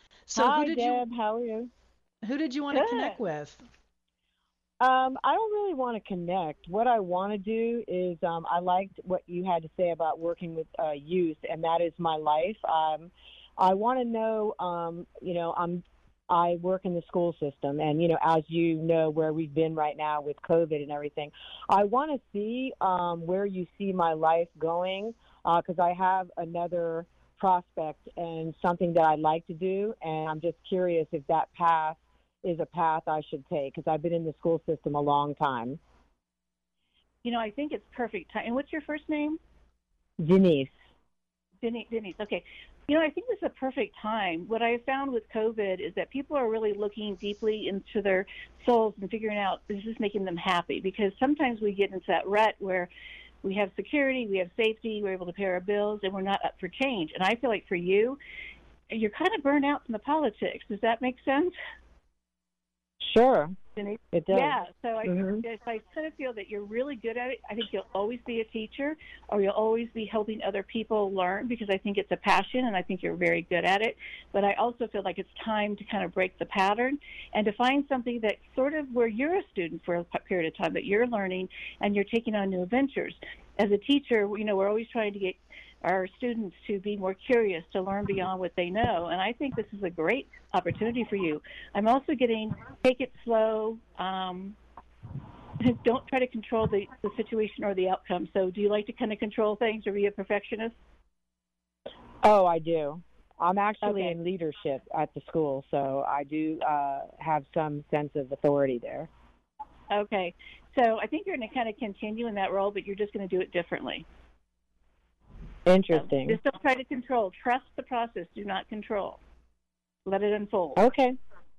So Hi, who did Deb. you How are you? Who did you want Good. to connect with? Um, I don't really want to connect. What I want to do is um, I liked what you had to say about working with uh, youth, and that is my life. Um, I want to know, um, you know, I'm I work in the school system, and you know, as you know, where we've been right now with COVID and everything, I want to see um, where you see my life going because uh, I have another prospect and something that I'd like to do, and I'm just curious if that path is a path I should take because I've been in the school system a long time. You know, I think it's perfect time. And what's your first name? Denise. Denise. Denise. Okay. You know, I think this is a perfect time. What I have found with COVID is that people are really looking deeply into their souls and figuring out is this making them happy? Because sometimes we get into that rut where we have security, we have safety, we're able to pay our bills, and we're not up for change. And I feel like for you, you're kind of burned out from the politics. Does that make sense? Sure. It does. Yeah. So I, mm-hmm. I kind of feel that you're really good at it. I think you'll always be a teacher, or you'll always be helping other people learn because I think it's a passion, and I think you're very good at it. But I also feel like it's time to kind of break the pattern and to find something that sort of where you're a student for a period of time, that you're learning and you're taking on new adventures. As a teacher, you know, we're always trying to get our students to be more curious, to learn beyond what they know. And I think this is a great opportunity for you. I'm also getting take it slow. Um, don't try to control the, the situation or the outcome. So, do you like to kind of control things or be a perfectionist? Oh, I do. I'm actually okay. in leadership at the school, so I do uh, have some sense of authority there. Okay. So I think you're going to kind of continue in that role, but you're just going to do it differently. Interesting. just don't try to control. Trust the process. Do not control. Let it unfold. Okay.